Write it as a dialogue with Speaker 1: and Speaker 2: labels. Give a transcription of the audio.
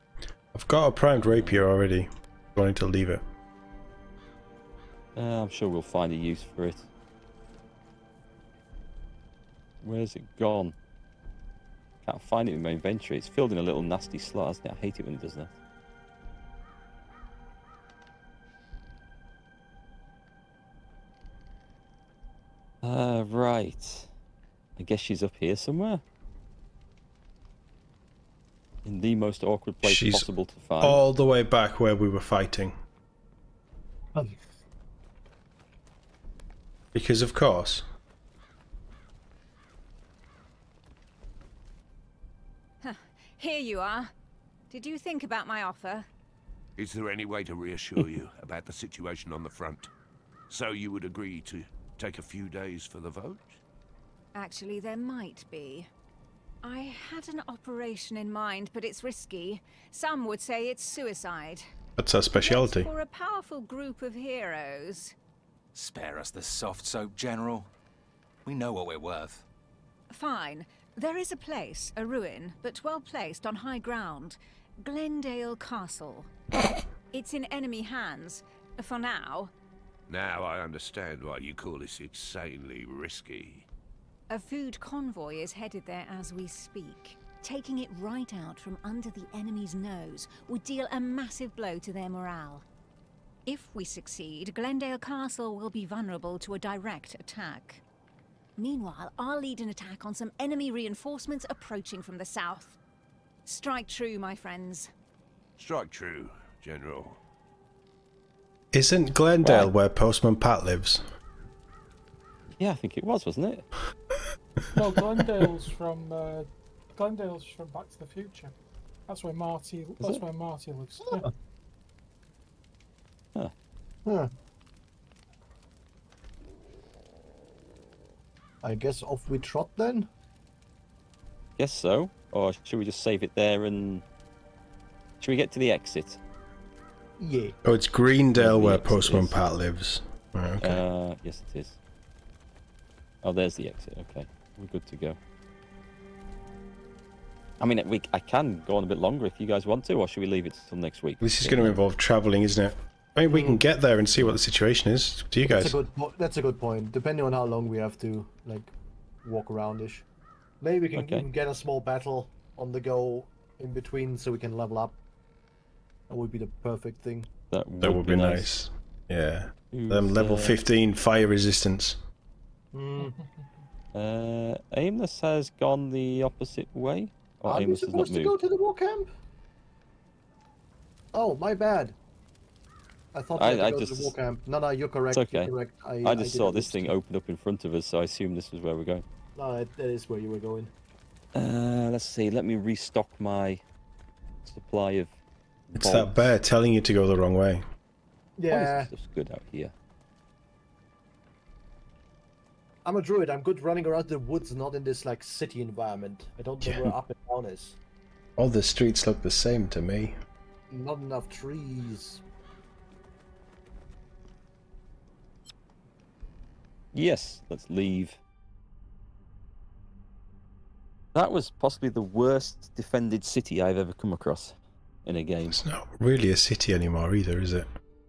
Speaker 1: I've got a primed rapier already. Wanting to leave it.
Speaker 2: Uh, I'm sure we'll find a use for it. Where's it gone? Can't find it in my inventory. It's filled in a little nasty slot, hasn't it? I hate it when it does that. Uh, right. I guess she's up here somewhere. In the most awkward place
Speaker 1: She's
Speaker 2: possible to find.
Speaker 1: All the way back where we were fighting.
Speaker 3: Um,
Speaker 1: Because of course.
Speaker 4: Here you are. Did you think about my offer?
Speaker 5: Is there any way to reassure you about the situation on the front? So you would agree to take a few days for the vote?
Speaker 4: Actually, there might be. I had an operation in mind, but it's risky. Some would say it's suicide.
Speaker 1: That's our speciality.
Speaker 4: Yet For a powerful group of heroes.
Speaker 6: Spare us the soft soap, General. We know what we're worth.
Speaker 4: Fine. There is a place, a ruin, but well placed on high ground. Glendale Castle. it's in enemy hands. For now.
Speaker 5: Now I understand why you call this insanely risky.
Speaker 4: A food convoy is headed there as we speak. Taking it right out from under the enemy's nose would deal a massive blow to their morale. If we succeed, Glendale Castle will be vulnerable to a direct attack. Meanwhile, I'll lead an attack on some enemy reinforcements approaching from the south. Strike true, my friends.
Speaker 5: Strike true, General.
Speaker 1: Isn't Glendale
Speaker 2: Right.
Speaker 1: where Postman Pat lives?
Speaker 2: Yeah, I think it was, wasn't it?
Speaker 7: no, Glendale's from uh, Glendale's from Back to the Future. That's where Marty. Is that's
Speaker 2: it?
Speaker 7: where Marty lives. Ah. Yeah.
Speaker 3: Huh. Huh. I guess off we trot then.
Speaker 2: Yes, so. Or should we just save it there and should we get to the exit?
Speaker 3: Yeah.
Speaker 1: Oh, it's Greendale where Postman Pat lives. Right, okay.
Speaker 2: Uh, yes, it is. Oh, there's the exit. Okay we're good to go. I mean, we I can go on a bit longer if you guys want to, or should we leave it till next week?
Speaker 1: this is going to involve travelling, isn't it? I mean, we can get there and see what the situation is. It's up to you
Speaker 3: That's
Speaker 1: guys.
Speaker 3: a good. That's a good point. Depending on how long we have to like walk around-ish. Maybe we can
Speaker 2: Okay.
Speaker 3: even get a small battle on the go in between, so we can level up. That would be the perfect thing.
Speaker 2: That would,
Speaker 1: That would be nice. Yeah. Um, level
Speaker 2: uh,
Speaker 1: 15 fire resistance.
Speaker 3: Mm.
Speaker 2: Uh, Aimless has gone the opposite way. Or
Speaker 3: Are we
Speaker 2: Aimless has not
Speaker 3: supposed to go to the war camp? Oh, my bad. I thought we
Speaker 2: I-
Speaker 3: had to
Speaker 2: I
Speaker 3: go to
Speaker 2: just-
Speaker 3: the war camp. No, no, you're correct.
Speaker 2: It's
Speaker 3: you're
Speaker 2: okay.
Speaker 3: correct. I,
Speaker 2: I just
Speaker 3: did
Speaker 2: saw this thing open up in front of us, so I assume this was where we're going.
Speaker 3: No, that, that is where you were going.
Speaker 2: Uh, let's see. Let me restock my supply of.
Speaker 1: It's that bear telling you to go the wrong way.
Speaker 2: Oh, this
Speaker 3: Yeah,
Speaker 2: stuff's good out here.
Speaker 3: I'm a druid. I'm good running around the woods, not in this like city environment. I don't know
Speaker 1: Yeah.
Speaker 3: where up and down is.
Speaker 1: All the streets look the same to me.
Speaker 3: Not enough trees.
Speaker 2: Yes, let's leave. That was possibly the worst defended city I've ever come across in a game.
Speaker 1: It's not really a city anymore either, is it?